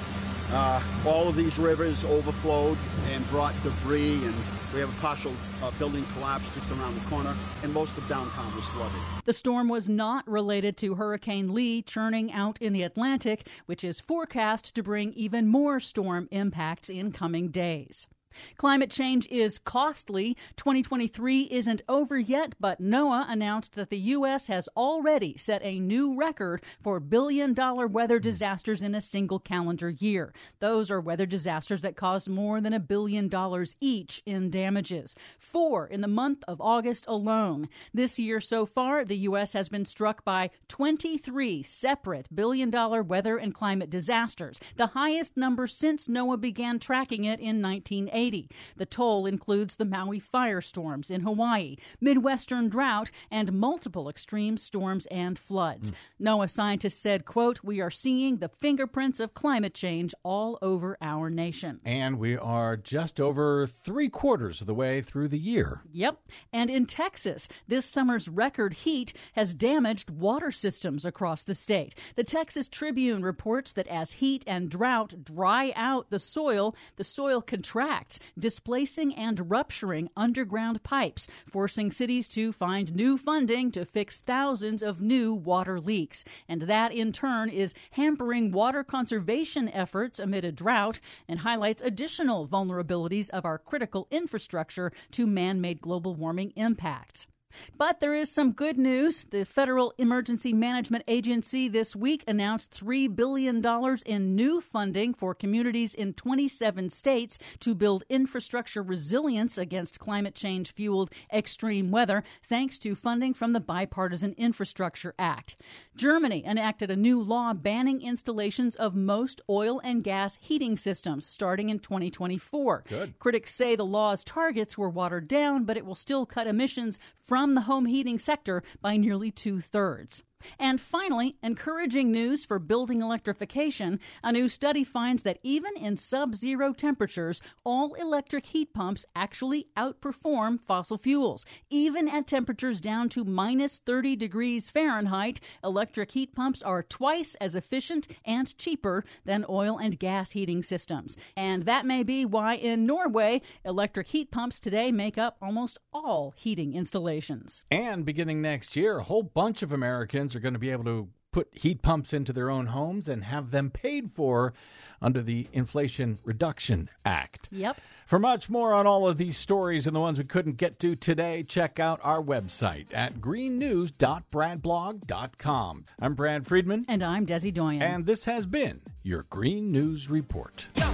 Uh, all of these rivers overflowed and brought debris, and we have a partial uh, building collapse just around the corner, and most of downtown was flooded. The storm was not related to Hurricane Lee churning out in the Atlantic, which is forecast to bring even more storm impacts in coming days. Climate change is costly. 2023 isn't over yet, but NOAA announced that the U.S. has already set a new record for billion dollar weather hmm. disasters in a single calendar year. Those are weather disasters that caused more than a billion dollars each in damages. Four in the month of August alone. This year so far, the U.S. has been struck by 23 separate billion dollar weather and climate disasters, the highest number since NOAA began tracking it in 1980. The toll includes the Maui firestorms in Hawaii, Midwestern drought, and multiple extreme storms and floods. Mm. NOAA scientists said, quote, we are seeing the fingerprints of climate change all over our nation. And we are just over three quarters of the way through the year. Yep. And in Texas, this summer's record heat has damaged water systems across the state. The Texas Tribune reports that as heat and drought dry out the soil, the soil contracts displacing and rupturing underground pipes, forcing cities to find new funding to fix thousands of new water leaks. And that, in turn, is hampering water conservation efforts amid a drought and highlights additional vulnerabilities of our critical infrastructure to man made global warming impacts. But there is some good news. The Federal Emergency Management Agency this week announced $3 billion in new funding for communities in 27 states to build infrastructure resilience against climate change fueled extreme weather, thanks to funding from the Bipartisan Infrastructure Act. Germany enacted a new law banning installations of most oil and gas heating systems starting in 2024. Good. Critics say the law's targets were watered down, but it will still cut emissions from the home heating sector by nearly two thirds. And finally, encouraging news for building electrification. A new study finds that even in sub zero temperatures, all electric heat pumps actually outperform fossil fuels. Even at temperatures down to minus 30 degrees Fahrenheit, electric heat pumps are twice as efficient and cheaper than oil and gas heating systems. And that may be why in Norway, electric heat pumps today make up almost all heating installations. And beginning next year, a whole bunch of Americans are going to be able to put heat pumps into their own homes and have them paid for under the Inflation Reduction Act. Yep. For much more on all of these stories and the ones we couldn't get to today, check out our website at greennews.bradblog.com. I'm Brad Friedman. And I'm Desi Doyen. And this has been your Green News Report.